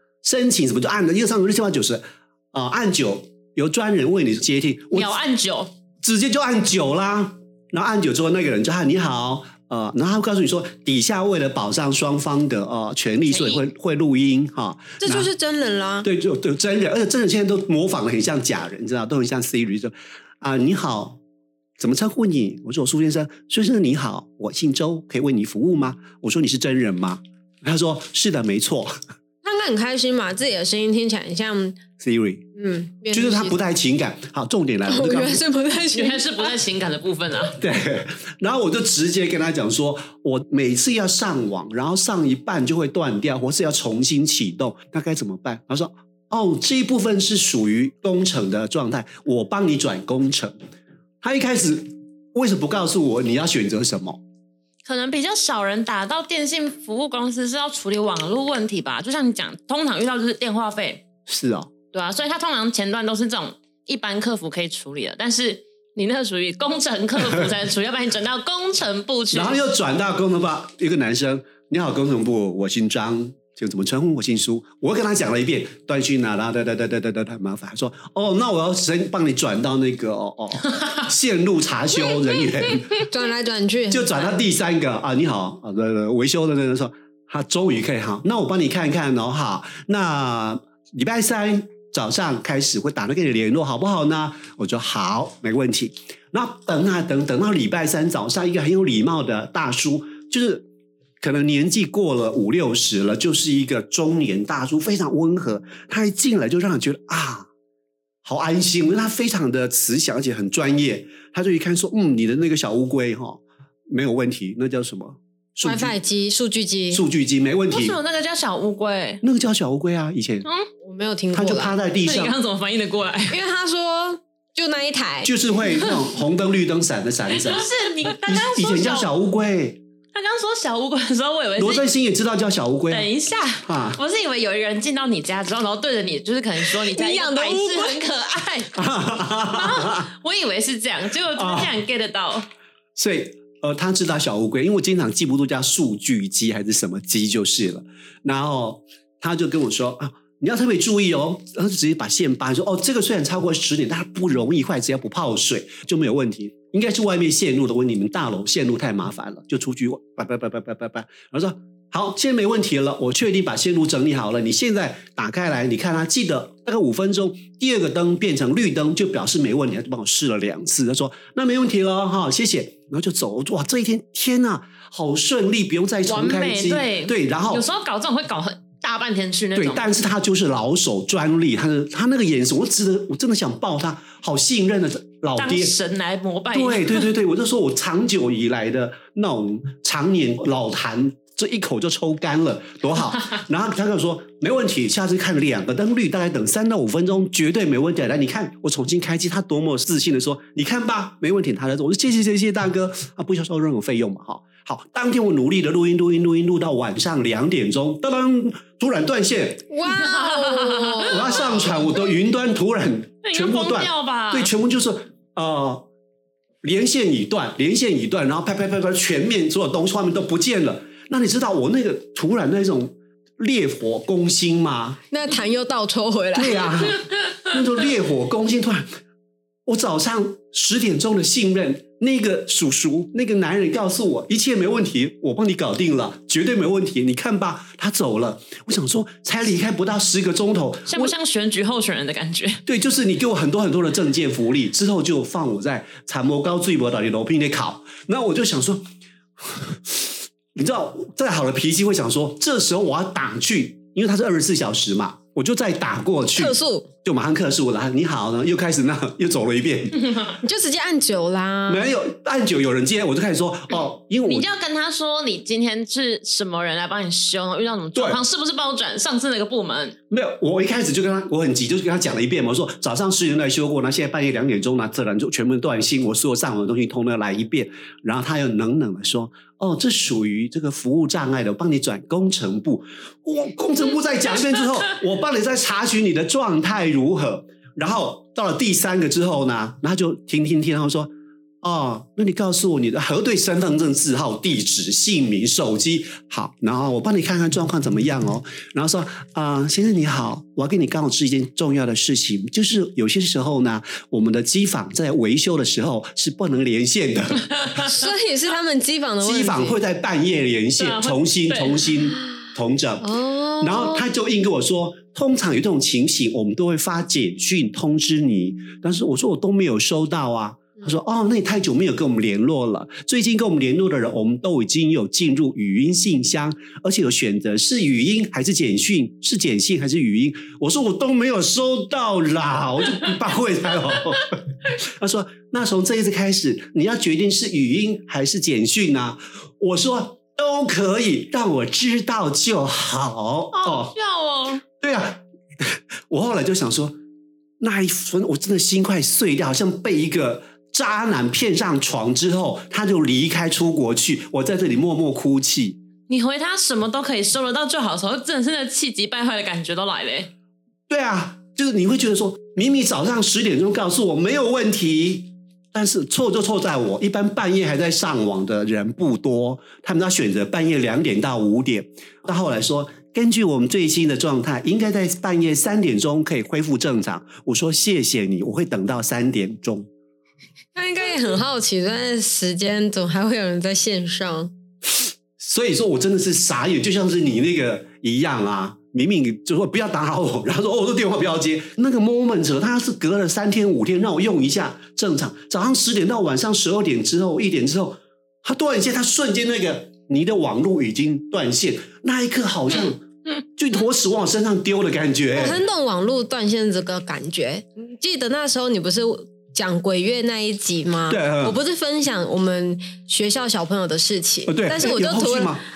申请什么就按了一二三四五六七八九十，啊，按九，由专人为你接听。我秒按九，直接就按九啦。然后按九之后，那个人就喊你好，呃，然后他会告诉你说，底下为了保障双方的呃权利，所以会会录音哈。这就是真人啦。对，就对真人，而且真人现在都模仿的很像假人，你知道，都很像 Siri 就啊、你好，怎么称呼你？我说我苏先生，苏先生你好，我姓周，可以为你服务吗？我说你是真人吗？他说是的，没错他应该很开心吧？自己的声音听起来很像， ，Siri，嗯，就是他不带情感。好，重点来了， 我就告原来诉是不太喜原来 欢。是不在情感的部分啊。对，然后我就直接跟他讲说，我每次要上网，然后上一半就会断掉，或是要重新启动，那该怎么办？他说，哦，这一部分是属于工程的状态，我帮你转工程。他一开始为什么不告诉我你要选择什么？可能比较少人打到电信服务公司是要处理网络问题吧，就像你讲，通常遇到就是电话费，是哦，对啊，所以他通常前段都是这种一般客服可以处理的，但是你那个属于工程客服才能处理，要不然你转到工程部去。然后又转到工程部，一个男生，你好，工程部，我姓张，就怎么称呼我姓苏。我又跟他讲了一遍，短讯啊，啦哒哒哒哒哒哒哒，麻烦。他说，哦，那我要先帮你转到那个哦哦，线路查修人员，转来转去，就转到第三个啊，你好啊，对对，维修的那个说，他终于可以好，那我帮你看一看哦，好，那礼拜三早上开始会打算跟你联络，好不好呢？我说好，没问题。然后等啊等，等到礼拜三早上，一个很有礼貌的大叔，就是可能年纪过了五六十了，就是一个中年大叔，非常温和。他一进来就让你觉得啊，好安心，因为他非常的慈祥，而且很专业。他就一看说，嗯，你的那个小乌龟哈、没有问题，那叫什么？数据 WiFi 机、数据机，数据机没问为题什，么那个叫小乌龟？那个叫小乌龟啊，以前我没有听他过就趴啦。在地那你上刚。刚怎么翻译的 过来？因为他说就那一台，就是会那种红灯绿灯闪的闪一闪不，是你，他刚刚以以说前叫小，小乌龟，他刚刚说小乌龟的时候，我以为罗是振兴也知道叫小乌龟啊等一下，啊我是以为有一个人进到你家之后，然后对着你，就是可能 说你家你养的白乌痴龟很可爱，啊，我以为是这样，结果他竟然 get 得到。所以呃，他知道小乌龟，因为我经常记不住叫数据机还是什么机就是了。然后他就跟我说啊，你要特别注意哦，然后就直接把线拔，说哦，这个虽然超过十点，但它不容易坏，只要不泡水就没有问题。应该是外面线路的问题，你们大楼线路太麻烦了，就出去叭叭叭叭叭叭叭，然后说。好，现在没问题了，我确定把线路整理好了。你现在打开来，你看它，记得大概五分钟，第二个灯变成绿灯，就表示没问题。他就帮我试了两次，他说那没问题了，哈，谢谢。然后就走，哇，这一天天呐、好顺利，不用再重完开美机，对然后有时候搞这种会搞很大半天去那对种，，但是他就是老手专利，他的他那个眼神，我真的我真的想抱他，好信任的老当爹。神来膜拜。 对对对对，我就说我长久以来的那种常年老痰，这一口就抽干了，多 好。然后他跟我说没问题，下次看两个灯绿，大概等三到五分钟，绝对没问题。来，你看我重新开机，他多么自信的说，你看吧，没问题。他来说，我说谢谢谢谢大哥，啊，不需要收任何费用嘛，哈。好，当天我努力的录音录音录音，录到晚上两点钟，当当突然断线，哇 哦！我要上传我的云端突然那你全会部疯断，掉吧？对，全部就是呃，连线已断，连线已断，然后拍拍拍拍，全面所有东西画面都不见了。那你知道我那个突然那种烈火攻心吗？那痰又倒抽回来，对啊呀、那种烈火攻心突然，我早上十点钟的信任，那个叔叔那个男人告诉我一切没问题，我帮你搞定了，绝对没问题。你看吧，他走了。我想说，才离开不到十个钟头，像不像选举候选人的感觉？对，就是你给我很多很多的证件福利，之后就放我在参谋高最博岛的楼并里考。那我就想说， 你知道，再好的脾气会想说，这时候我要打去，因为它是二十四小时嘛，我就再打过去，客诉就马上克数了。啊你好呢，又开始那又走了一遍，你就直接按九啦。没有按久有人接，我就开始说哦，因为你我就要跟他说，你今天是什么人来帮你修，然后遇到什么状况，是不是帮我转上次那个部门？没有，我一开始就跟他，我很急，就是跟他讲了一遍嘛，我说早上十点来修过，那现在半夜两点钟呢，自然就全部断薪，我所有上网的东西通通来一遍，然后他又冷冷的说，哦，这属于这个服务障碍的，我帮你转工程部，我工程部再讲一遍之后，我帮你再查询你的状态如何，然后到了第三个之后呢，然后就听听听，然后说。哦，那你告诉我你的核对身份证字号、地址、姓名、手机，好，然后我帮你看看状况怎么样哦。然后说啊、先生你好，我要跟你告知一件重要的事情，就是有些时候呢，我们的机房在维修的时候是不能连线的， 所以是他们机房的问题。机房会在半夜连线，对啊会重新、对重新、重整。哦，然后他就硬跟我说，通常有这种情形，我们都会发简讯通知你，但是我说我都没有收到啊。嗯他说：“哦，那你太久没有跟我们联络了。最近跟我们联络的人，我们都已经有进入语音信箱，而且有选择是语音还是简讯，是简讯还是语音。”我说：“我都没有收到啦，我就不报会他哦。” 他说：“那从这一次开始，你要决定是语音还是简讯啊？”我说：“都可以，让我知道就好。”哦好，笑哦！对啊， 我后来就想说，那一分我真的心快碎掉，好像被一个渣男骗上床之后，他就离开出国去，我在这里默默哭泣。你回他什么都可以收得到就好的时候，真的是那气急败坏的感觉都来了欸。对啊，就是你会觉得说，明明早上十点钟告诉我没有问题，但是错就错在我，一般半夜还在上网的人不多，他们要选择半夜两点到五点。到后来说，根据我们最新的状态，应该在半夜三点钟可以恢复正常。我说谢谢你，我会等到三点钟。他应该也很好奇，这段时间总还会有人在线上。所以说我真的是傻眼，就像是你那个一样啊。明明就说不要打扰我，然后说哦，这电话不要接。那个 moment，他是隔了三天五天让我用一下，正常。早上十点到晚上十二点之后，一点之后，他断线，他瞬间那个你的网络已经断线，那一刻好像就一坨屎往我身上丢的感觉、嗯我很懂网络断线这个感觉。你记得那时候你不是讲鬼月那一集吗？对嗯我不是分享我们学校小朋友的事情，呃对，但是我就有后突续然吗？